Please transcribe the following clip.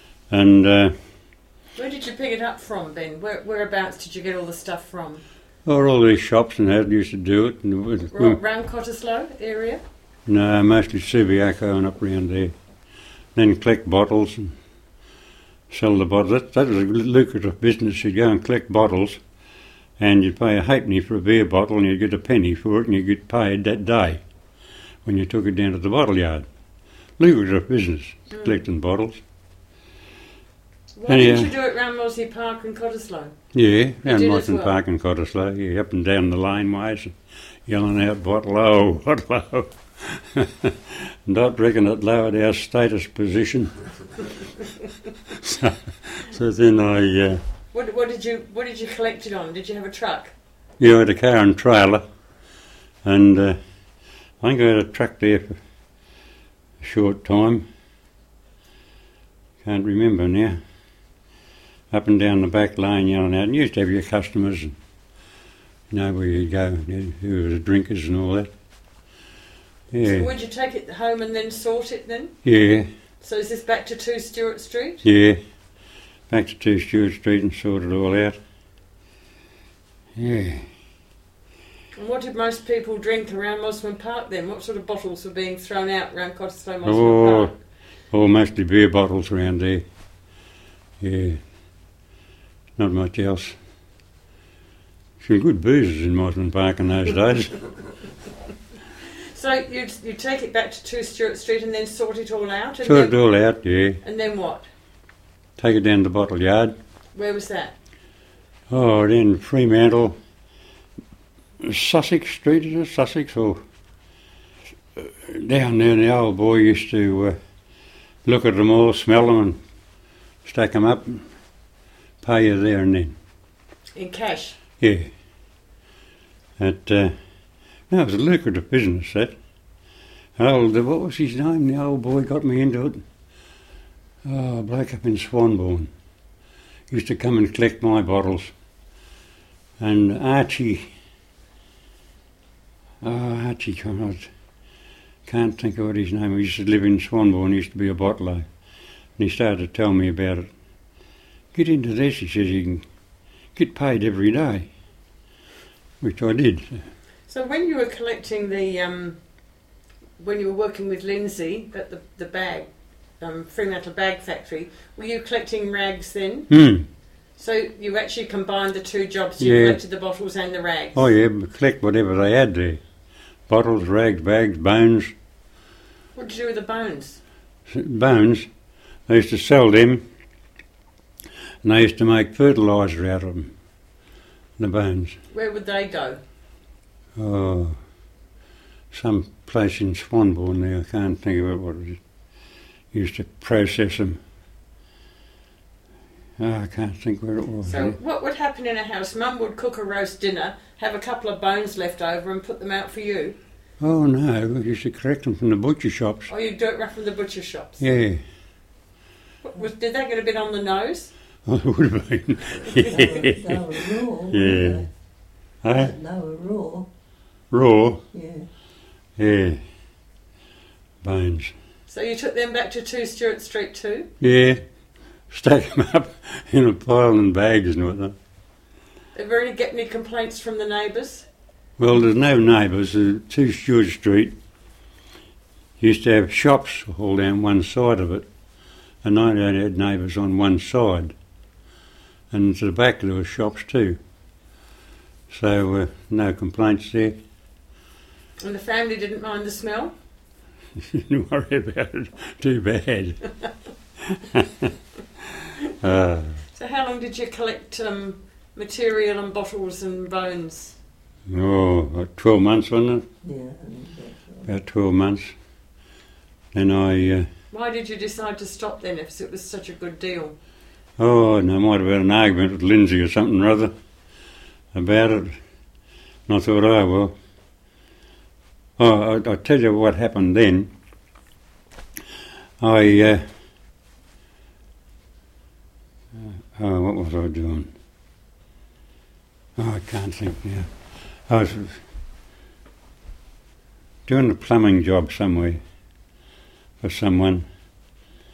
And uh, Where did you pick it up from, Ben? Where, whereabouts did you get all the stuff from? there were all these shops and how they used to do it. And it was, Ro- Round Cottesloe area? no, mostly Subiaco and up round there. Then collect bottles and sell the bottles. That, that was a lucrative business. You'd go and collect bottles and you'd pay a halfpenny for a beer bottle and you'd get a penny for it and you'd get paid that day when you took it down to the bottle yard. Lucrative business, Mm. collecting bottles. Why Anyhow. did you do it round Mossy Park and Cottesloe? Yeah, down did as Mossman well. Park and Cottesloe, yeah, up and down the laneways, yelling out, what low, what low. and I reckon it lowered our status position. so, so then I, uh, What, what did you What did you collect it on? Did you have a truck? yeah, I had a car and trailer, and uh, I think I had a truck there for a short time. Can't remember now. Up and down the back lane yelling out, and you used to have your customers, and you know where you'd go, you- who were the drinkers and all that. So Yeah, would you take it home and then sort it then? yeah, So is this back to 2 Stewart Street? yeah. Back to 2 Stewart Street and sorted it all out. Yeah. And what did most people drink around Mosman Park then? What sort of bottles were being thrown out around Cottesloe Mosman Oh. Park? Oh, mostly beer bottles around there. Yeah. Not much else. Some good boozers in Mosman Park in those days. So you'd, you'd take it back to 2 Stewart Street and then sort it all out? And, Sort it then, all out, yeah. and then what? Take it down to the bottle yard. Where was that? Oh, then Fremantle, Sussex Street, is it Sussex? Or uh, down there, the old boy used to uh, look at them all, smell them, and stack them up and pay you there and then. In cash? Yeah. That, uh, no, it was a lucrative business, that. Oh, the, what was his name? The old boy got me into it. Oh, a bloke up in Swanbourne. Used to come and collect my bottles. And Archie, oh, Archie, God, I can't think of what his name He used to live in Swanbourne, he used to be a bottler. And he started to tell me about it. Get into this, he says, you can get paid every day, which I did. So when you were collecting the, um, when you were working with Lindsay at the, the bag, um, Fremantle Bag Factory, were you collecting rags then? Hmm. So you actually combined the two jobs, you Yeah. collected the bottles and the rags? Oh, yeah, but collect whatever they had there bottles, rags, bags, bones. What did you do with the bones? Bones, they used to sell them and they used to make fertiliser out of them, the bones. Where would they go? Oh, some place in Swanbourne there, I can't think of it, what it is. Used to process them. Oh, I can't think where it was. So what would happen in a house? Mum would cook a roast dinner, have a couple of bones left over, and put them out for you, Oh, no, we used to collect them from the butcher shops. or you'd do it right from the butcher shops. Yeah. What Was, did that get a bit on the nose? Oh, it would have been. They were- they Yeah. were raw. weren't They Eh? They were Oh, raw. Raw. Yeah. Yeah. Bones. So you took them back to Two Stewart Street too. Yeah. Stack them up in a pile in bags and whatnot. Did you really get any complaints from the neighbours? Well, there's no neighbours. There's two Stewart Street. Used to have shops all down one side of it, and I only had neighbours on one side. And to the back there were shops too. So uh, no complaints there. And the family didn't mind the smell. Didn't worry about it too bad. uh, So how long did you collect um, material and bottles and bones? oh, about 12 months, wasn't it? Yeah. I mean, that's About 12 months. Then I, uh, Why did you decide to stop then if it was such a good deal? oh, and I might have had an argument with Lindsay or something or other about it. And I thought, oh, well. Oh, I, I tell you what happened then. I, uh, oh, what was I doing? Oh, I can't think now. I was doing a plumbing job somewhere for someone,